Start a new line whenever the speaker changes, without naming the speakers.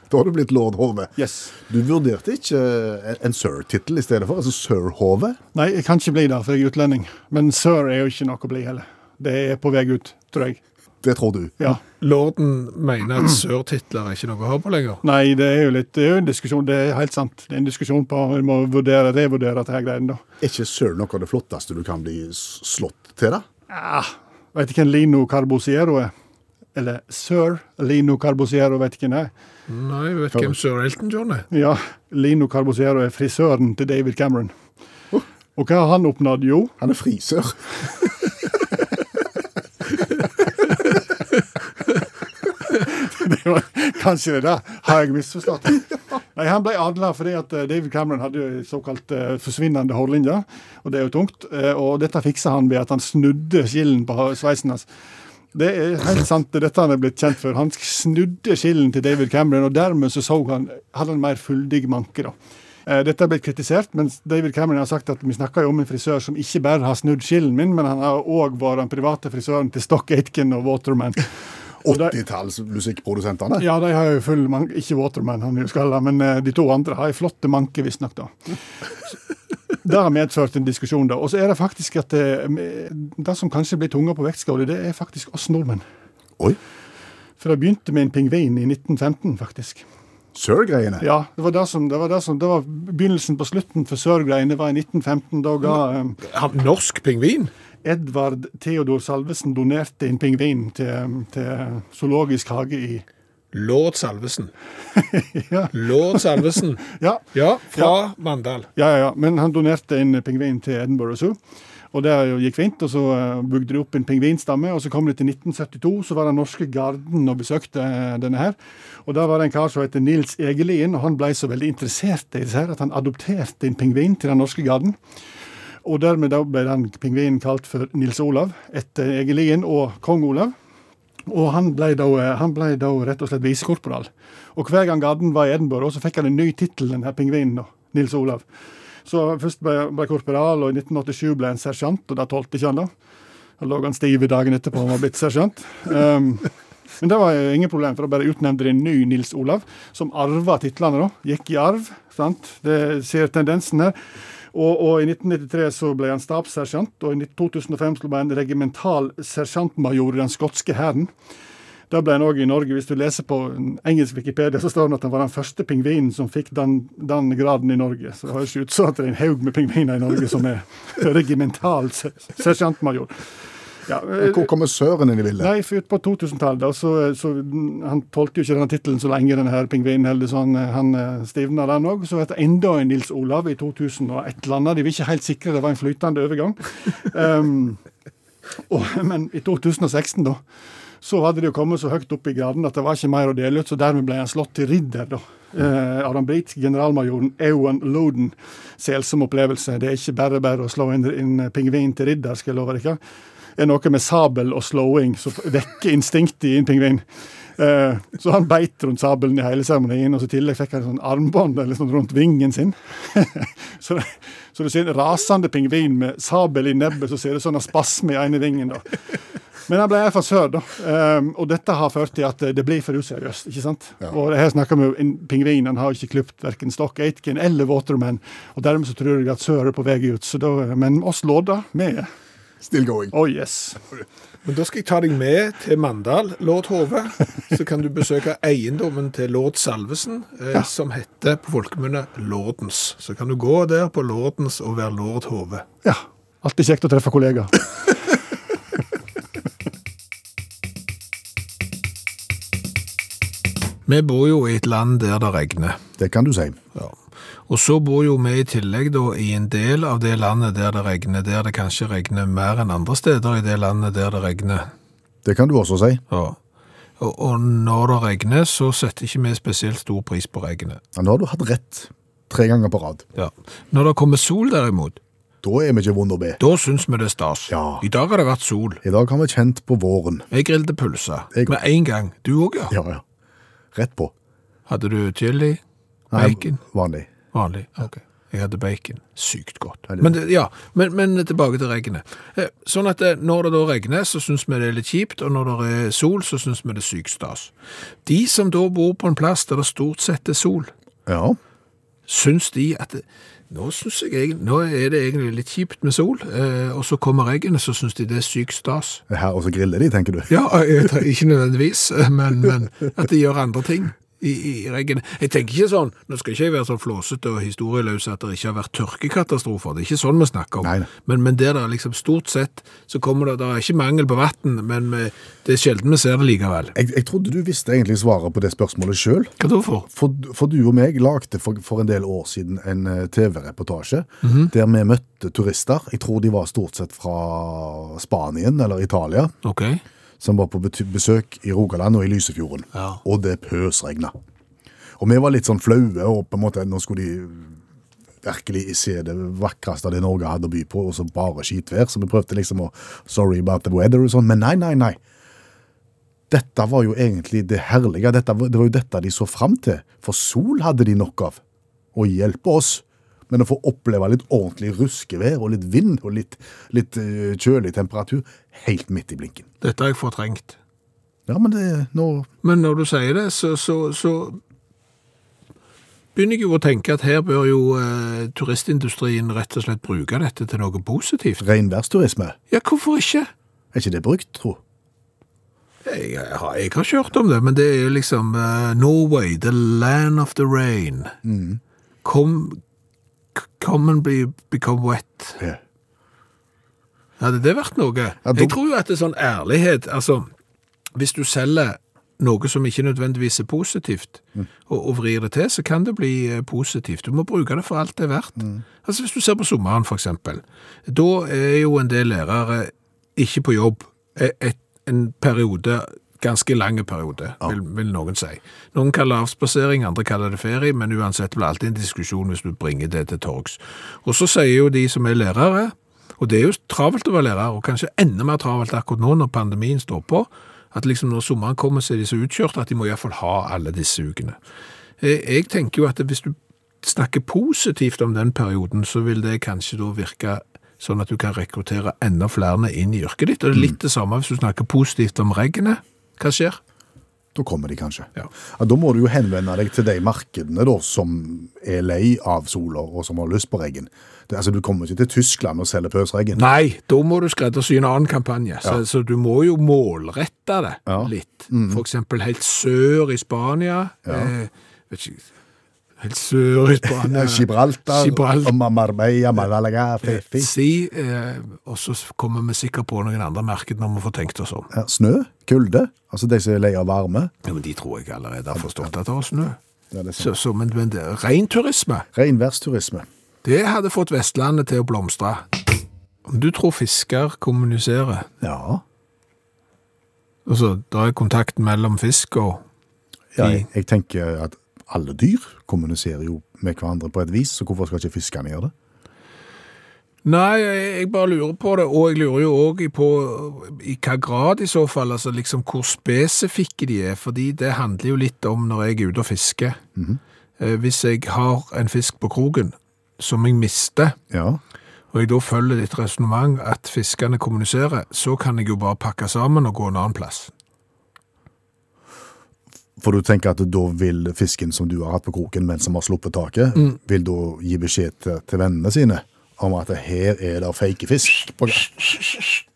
Da har du blitt lord Hove.
Yes.
Du vurderte ikke eh, en sir-tittel i stedet for? Altså sir Hove?
Nei, jeg kan ikke bli der, for jeg er utlending. Men sør er jo ikke noe å bli heller. Det er på vei ut, tror jeg.
Det tror du.
Ja.
Lorden mener at sør-titler er ikke noe å ha på lenger.
Nei, det er jo litt, det er jo en diskusjon. Det er helt sant. Det er en diskusjon på Vi må vurdere, revurdere dette her greiene, da.
Er ikke søl noe av det flotteste du kan bli s- slått til, da?
Ah, vet ikke hvem Lino Carbosiero er? Eller sir Lino Carbosiero, vet ikke hvem det er.
Nei, jeg vet hvem sir Elton John er.
Ja, Lino Carbosiero er frisøren til David Cameron.
Oh.
Og hva har han oppnådd? Jo,
Han er frisør.
det var, kanskje det der. Har jeg misforstått? Nei, Han ble adla fordi at eh, David Cameron hadde jo såkalt eh, forsvinnende hårlinje, og det er jo tungt. eh, og dette fiksa han ved at han snudde skillen på ha- sveisen hans. Det er helt sant, det er dette han er blitt kjent for. Han snudde skillen til David Cameron, og dermed så, så han, hadde han mer fyldig manke. da. Eh, Dette er blitt kritisert, mens David Cameron har sagt at vi snakker jo om en frisør som ikke bare har snudd skillen min, men han har òg vært den private frisøren til Stock Aitken og Waterman. Og det-
80-tallsmusikkprodusentene.
ja, de har jo full manke. Ikke Waterman, han er jo skalla, men eh, de to andre har ei flotte manke, visstnok. da. Det har medført en diskusjon, da. Og så er det faktisk at det, det som kanskje blir tunga på vektskåla, det er faktisk oss nordmenn.
Oi,
For det begynte med en pingvin i 1915, faktisk.
sør-greiene.
Ja, Det var det som, det var det som, det var begynnelsen på slutten for sørgreiene var i 1915. Da ga eh,
Han- Norsk pingvin?
Edvard Theodor Salvesen donerte en pingvin til, til zoologisk hage i
Lord Salvesen.
Ja.
Lord Salvesen.
Ja,
Ja, fra Mandal.
Ja, ja, ja. Men han donerte en pingvin til Edinburgh Zoo. Og det gikk fint, og så eh, bygde de opp en pingvinstamme. Og så kom det til 1972, så var den norske garden og besøkte eh, denne her. Og der var det en kar som heter Nils Egelien, og han ble så veldig interessert i disse her at han adopterte en pingvin til den norske garden. Og dermed da ble den pingvinen kalt for Nils Olav etter Egelien og kong Olav. Og han ble, da, eh, han ble da rett og slett visekorporal. Og hver gang Garden var i Edinburgh, så fikk han en ny tittel, denne pingvinen, da, Nils Olav. Så først ble, ble korporal, og i 1987 ble han sersjant, og det tålte ikke han da. Da lå han stiv i dagen etterpå han var blitt sersjant. Um, men det var jo ingen problem, for da bare utnevnte de en ny Nils Olav, som arva titlene, da. Gikk i arv, sant. Det ser tendensen her. Og, og i 1993 så ble han stabssersjant, og i 2005 så ble han regimental sersjantmajor i den skotske hæren. Da ble han òg i Norge. Hvis du leser på en engelsk Wikipedia, så står det at han var den første pingvinen som fikk den, den graden i Norge. Så det høres jo ut som at det er en haug med pingviner i Norge som er regimental ser- sersjantmajor. Ja, eh,
Hvor kommer søren inn i bildet?
Nei, for ut på 2000-tallet da, så, eh, så mm, han tålte jo ikke denne tittelen så lenge, denne her pingvinen heller, så han, han eh, stivna den òg. Så het det enda en Nils Olav i 2000 og et eller annet. De var ikke helt sikre, det var en flytende overgang. Um, og, men i 2016, da, så hadde det jo kommet så høyt opp i graden at det var ikke mer å dele ut, så dermed ble han slått til ridder, da. Eh, av den britiske generalmajoren Ewan Loden. Selsom opplevelse. Det er ikke bare bare å slå en, en pingvin til ridder, skal jeg love dere. Det er noe med sabel og slåing som vekker instinktet i en pingvin. Eh, så han beit rundt sabelen i hele seremonien, og så i tillegg fikk han sånn armbånd eller sånn rundt vingen sin. så, det, så du ser en rasende pingvin med sabel i nebbet, så ser det sånn en spasme i ene vingen. da. Men han ble her fra sør, da. Ehm, og dette har ført til at det blir for useriøst. ikke sant? Og her snakker vi om en pingvin. Han har ikke klipt verken Stock Aitken eller Waterman. Og dermed så tror jeg at sør er på vei ut. Så da, men oss lodder, vi er
Still going.
Oh yes.
Men da skal jeg ta deg med til Mandal, lord Hove. Så kan du besøke eiendommen til lord Salvesen, eh, som heter på folkemunne Lordens. Så kan du gå der på Lordens og være lord Hove.
Ja. Alltid kjekt å treffe kollegaer.
Vi bor jo i et land der det regner.
Det kan du si.
Ja. Og så bor jo vi i tillegg da i en del av det landet der det regner, der det kanskje regner mer enn andre steder i det landet der det regner.
Det kan du også si.
Ja. Og, og når det regner, så setter ikke vi spesielt stor pris på regnet.
Ja, nå har du hatt rett tre ganger på rad.
Ja. Når det kommer sol derimot,
Da er vi ikke vonde å be.
da syns vi det er stas.
Ja.
I dag har det vært sol.
I dag har vi kjent på våren.
Jeg grilte pølse.
Det er godt.
Med en gang. Du òg, ja.
Ja, ja. Rett på.
Hadde du chili?
Nei,
Bacon?
Vanlig.
Vanlig. Ok. Jeg hadde bacon. Sykt godt.
det-
Men, det- ja, men, men tilbake til regnet. Eh, Sånn at eh, når det da regner, så syns vi det er litt kjipt, og når det er sol, så syns vi det er sykt stas. De som da bor på en plass der det stort sett er sol,
Ja.
syns de at det, Nå, synes jeg, egent- nå er det egentlig litt kjipt med sol, eh, og så kommer reggene, så syns de det er sykt stas.
Her, og så griller de, tenker du.
Ja, jeg tre- ikke nødvendigvis, men, men at de gjør andre ting i, i reggen. Jeg tenker ikke sånn, nå skal ikke jeg være så flåsete og historieløs at det ikke har vært tørkekatastrofer, det er ikke sånn vi snakker
Nei,
om.
nei.
Men, men der det er liksom stort sett, så kommer det, det er ikke mangel på vatten, men eh, det er sjelden vi ser det likevel.
Jeg, jeg trodde du visste egentlig svaret på det spørsmålet sjøl.
Hva da for?
For, for du og meg lagde for, for en del år siden en eh, TV-reportasje der vi møtte turister. Jeg tror de var stort sett fra Spanien eller Italia,
Ok.
som var på bety- besøk i Rogaland og i Lysefjorden.
Ja.
Og det pøsregna. Og vi var litt sånn flaue, og på en måte nå skulle de virkelig se det vakreste av det Norge hadde å by på, og så bare skitvær. Så vi prøvde liksom å Sorry about the weather og sånn, men nei, nei, nei dette var jo egentlig det herlige. Dette, var- det var jo dette de så fram til. For sol hadde de nok av. Å hjelpe oss. Men å få oppleve litt ordentlig ruskevær og litt vind og litt, litt eh, kjølig temperatur helt midt i blinken.
Dette har jeg fortrengt.
Ja, men det nå
Men når du sier det, så, så, så begynner jeg jo å tenke at her bør jo eh, turistindustrien rett og slett bruke dette til noe positivt.
Regnværsturisme,
Ja, hvorfor ikke?
er ikke det brukt, tro?
Jeg, jeg, har, jeg har ikke hørt om det, men det er liksom eh, Norway, the land of the rain. Come, c- come and be, become wet.
Ja.
Hadde det vært noe?
Ja, da-
Jeg tror jo at det er sånn ærlighet, altså, hvis du selger noe som ikke nødvendigvis er positivt,
Mm.
og, og vrir det til, så kan det bli eh, positivt. Du må bruke det for alt det er verdt.
Mm.
Altså, hvis du ser på sommeren, for eksempel, da er jo en del lærere ikke på jobb e- et, en periode, ganske lang periode, vil, vil noen si. Noen kaller det avspasering, andre kaller det ferie, men uansett blir det alltid en diskusjon hvis du bringer det til torgs. Og så sier jo de som er lærere, og det er jo travelt å være lærer, og kanskje enda mer travelt akkurat nå når pandemien står på, at liksom når sommeren kommer så er de så utkjørt at de må i hvert fall ha alle disse ukene. Eh, Jeg tenker jo at hvis du snakker positivt om den perioden, så vil det kanskje da virke sånn at du kan rekruttere enda flere inn i yrket ditt, og det er litt det samme hvis du snakker positivt om reggene. Hva skjer?
Da kommer de kanskje.
Ja.
Ja, da må du jo henvende deg til de markedene da, som er lei av sola, og som har lyst på regn. Det, altså, du kommer ikke til Tyskland og selger pøsregn.
Nei, da må du skreddersy en annen kampanje. Så, så du må jo målrette det
Ja. Mm.
litt. For eksempel helt sør i Spania. Eh, vet ikke, helt sør i Spania.
Gibraltar,
Gibraltar.
og Marbella, Malaga, Fifi.
Si, eh, og så kommer vi sikkert på noen andre merker når vi får tenkt oss om.
Ja, snø, kulde, altså de som er lei av varme.
Ja, men De tror jeg allerede har forstått at det var snø.
Ja, det er
Så, så, men men det, reinturisme,
Regnværsturisme.
det hadde fått Vestlandet til å blomstre. Om du tror fisker kommuniserer
Ja.
Altså, da er kontakten mellom fisk og
jeg, jeg tenker at alle dyr kommuniserer jo med hverandre på et vis, så hvorfor skal ikke fiskene gjøre det?
Nei, jeg jeg bare lurer på det, og jeg lurer jo òg på i hva grad i så fall, altså liksom hvor spesifikke de er, fordi det handler jo litt om når jeg er ute og fisker. Eh, Hvis jeg har en fisk på kroken som jeg mister,
Ja,
og jeg da følger ditt resonnement at fiskene kommuniserer, så kan jeg jo bare pakke sammen og gå en annen plass.
for du tenker at da vil fisken som du har hatt på kroken, men som har sluppet taket, vil da gi beskjed til, til vennene sine om at her er det fake fisk. På gang.